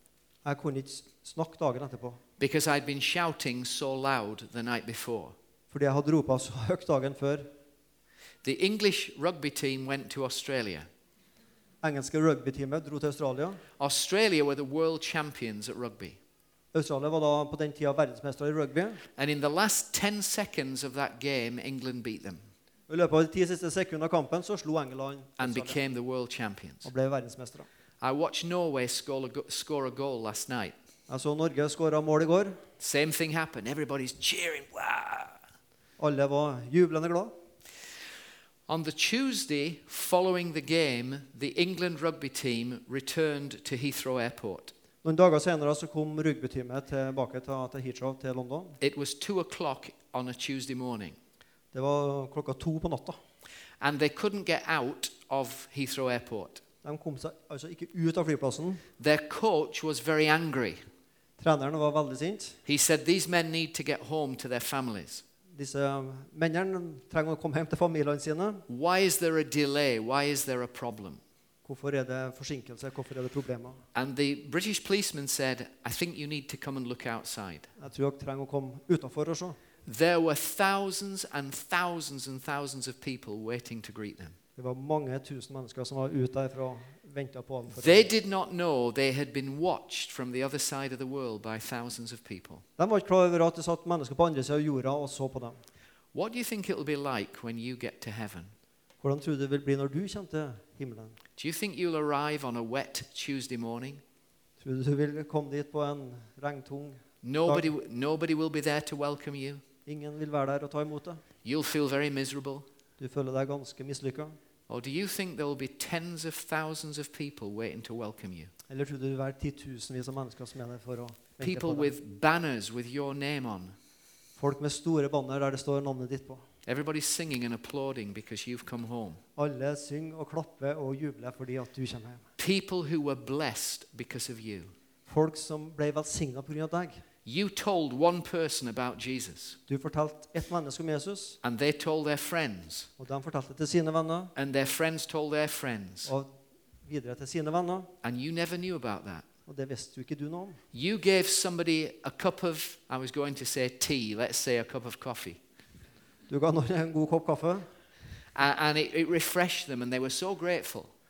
Jeg kunne ikke snakke dagen etterpå. because I'd been shouting so loud the night before. Fordi jeg hadde ropa så høyt dagen før. The English rugby team went to Australia. Engelske rugbyteamet dro til Australia. Australia were the world champions at rugby. Australia var da på den tida verdensmester i rugby. And in the last 10 seconds of that game, England beat them I løpet av de ti siste sekundene av kampen så slo England and Australia became the world champions. og ble verdensmestere. I watched Norway score a, go- score a goal last night. Jeg så Norge skåra mål i går. Same thing happened. Everybody's cheering. Wow. Alle var jublende glad. On the Tuesday following the game, the England rugby team returned to Heathrow Airport. Noen dager senere så kom rugbyteamet tilbake til, til Heathrow til London. It was two o'clock on a Tuesday morning, Det var klokka to på natta. and they couldn't get out of Heathrow Airport. De kom seg altså ikke ut av flyplassen. Their coach was very angry. Treneren var veldig sint. He said, These men need to get home to their families. Disse mennene trenger å komme hjem til familiene sine. Why is there a delay? Why is there a problem? Hvorfor er det forsinkelse? Hvorfor er det problemer? And the British policeman said, I think you need to come and look outside. Jeg tror dere trenger å komme utenfor og se. There were thousands and thousands and thousands of people waiting to greet them. Det var mange tusen mennesker som var ute derfra og venta på ham. They did not know they had been watched from the other side of the world by thousands of people. De var ikke klar over at det satt mennesker på andre sida av jorda og så på dem. What do you think it'll be like when you get to heaven? Hvordan tror du det vil bli når du kommer til himmelen? Do you think you'll arrive on a wet Tuesday morning? Tror du du vil komme dit på en regntung Nobody, w- nobody will be there to welcome you. Ingen vil være der og ta imot deg. You'll feel very miserable. Du føler deg ganske mislykka. Or do you think there will be tens of thousands of people waiting to welcome you? Eller tror du det vil være titusenvis av mennesker som er der for å vente på People deg? with banners with your name on. Folk med store banner der det står navnet ditt på. Everybody's singing and applauding because you've come home. Alle synger og klapper og jubler fordi at du kommer hjem. People who were blessed because of you. Folk som ble velsigna pga. deg. You told one person about Jesus, Du fortalte ett menneske om Jesus, and they told their friends, og de fortalte til sine venner, and their friends told their friends, og videre til sine venner. and you never knew about that. Og det visste jo ikke du noe om. You gave somebody a cup of, I was going to say tea, let's say a cup of coffee, Du ga noen en god kopp kaffe, and, and it, it refreshed them, and they were so grateful.